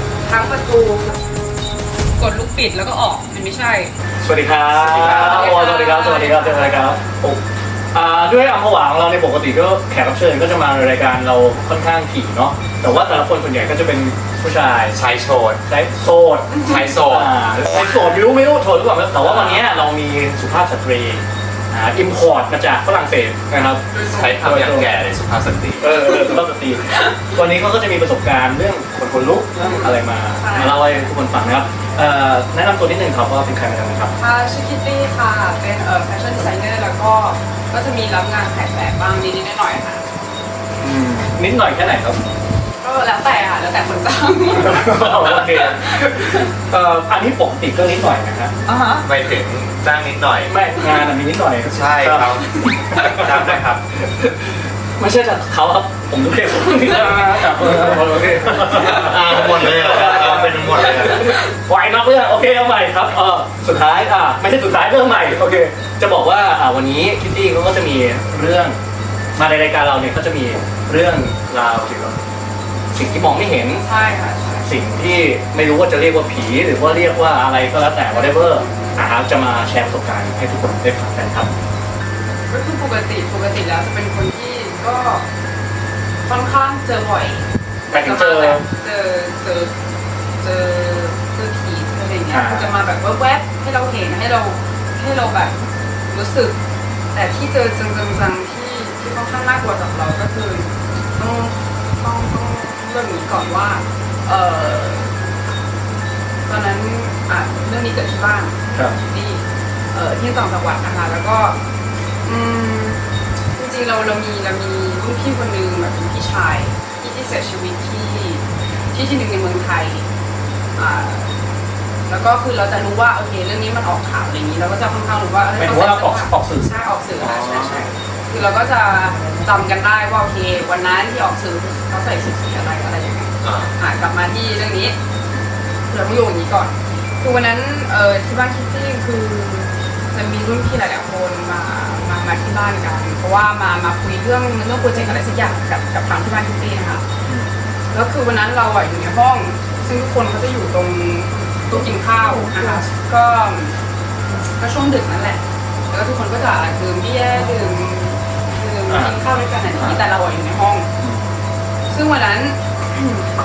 ตูกดลูกปิดแล้วก็ออกมันไม่ใช่สวัสดีครับสวัสดีครับโอ้สวัสดีครับ สวัสดีครับ สวัสดีครับผมอ่าด้วยอัมพวาของเราในปกติก็แขกรับเชิญก็จะมาในรายการเราค่อนข้างถี่เนาะ แต่ว่าแต่ละคนส่วนใหญ่ก็จะเป็นผู้ชายชายโชดใช้โสดชายโสดอ่าใช้โสดไม่รู้ไม่รู้โสดหรือเปล่าแต่ว่าวันนี้เรามีสุภาพสตรี อ่าอิมพอร์ตมาจากฝรั่งเศสนะครับใช้คำอย่างแก่เลยสุภาพสตรีเออเออสุภาพสตรีวันนี้เขาก็จะมีประสบการณ์เรื่องคนคนลุกเรื่องอะไรมาใช่มาเล่าให้ทุกคนฟังนะครับเอ่อแนะนำตัวนิดนึงครับว่าเป็นใครมาจากไหนครับค่ะชื่อคิตตี้ค่ะ เป็นเอ่อแฟชั่นดีไซเนอร์แล้วก็ก็จะมีรับงานถ่ายแบบบ้างนิดๆหน่อยๆค่ะอืมนิดหน่อยแค่ไหนครับก็ แล้วแต่ค่ะแล้วแต่คนจ้างโอเคเอ่ออันนี้ปกติก็นิดหน่อยนะฮะอ่าฮะไปถึงจ้างนิดหน่อย ไม่งานอะมีนิดหน่อยใช่ครับจ้างได้ครับ ไม่ใช่แต่เขาครับผมทุกเคสผมนี่นะครับโอเคอ่าหมดเลยเหรอเอาเป็นหมดเลยเหรอไหวนักเรื่องโอเคเอาใหม่ครับเออสุดท้ายอ่าไม่ใช่สุดท้ายเรื่องใหม่โอเค จะบอกว่าอ่าวันนี้คิตตี้เขาก็จะมีเรื่องมาในรายการเราเนี่ยเขาจะมีเรื่องราวเกี่ยวกับ สิ่งที่มองไม่เห็น ใช่ค่ะใช่สิ่งที่ไม่รู้ว่าจะเรียกว่าผี หรือว่าเรียกว่าอะไรก็แล้วแต่ whatever นะครับจะมาแชร์ประสบการณ์ให้ทุกคนได้ฟังกันครับก็คือปกติปกติแล้วจะเป็นคนที่ก็ค่อนข้างเจอบ่อยหมายถึงเจอ เจอเจอเจอเจอผีเจออะไรอย่างเงี้ยอ่า จะมาแบบแวบๆให้เราเห็นให้เราให้เราแบบรู้สึก แต่ที่เจอจังๆๆที่ที่ค่อนข้างน่ากลัวกับเราก็คือต้องต้องต้องเรื่องนี้ก่อนว่า เออตอนนั้นอะเรื่องนี้เกิดที่บ้านครับที่เอ่อที่ต่างจังหวัดนะคะแล้วก็ อืมจริงๆเราเรามีเรามีรุ่นพี่คนหนึงแบบเป็นพี่ชายที่ที่เสียชีวิตที่ที่ที่หนึ่งในเมืองไทยอ่าแล้วก็คือเราจะรู้ว่าโอเคเรื่องนี้มันออกข่าวอะไรอย่างนี้เราก็จะค่อนข้างรู้ว่าเอ้หมายถึงว่าออกออกสื่อใช่ออกสื่อค่ะใช่ใช่ คือเราก็จะจำกันได้ว่าโอเค วันนั้นที่ออกสื่อเขาใส่ชุดสีอะไรอะไรยังไงอ่า อะกลับมาที่เรื่องนี้เราต้องโยงอย่างนี้ก่อน คือวันนั้นเอ่อที่บ้านคิตตี้คือจะมีรุ่นพี่หลายๆคนมามามาที่บ้านกัน เพราะว่ามามาคุยเรื่องเรื่องโปรเจกต์อะไรสักอย่างกับกับทางที่บ้านคิตตี้นะคะแล้วคือวันนั้นเราอะอยู่ในห้อง ซึ่งทุกคนเขาจะอยู่ตรงโต๊ะกินข้าวนะคะก็ก็ช่วงดึกนั่นแหละ แล้วก็ทุกคนก็จะดื่มเบียร์ดื่มดื่มอ่า กินข้าวด้วยกันอะไรอย่างนี้แต่เราอะอยู่ในห้อง ซึ่งวันนั้น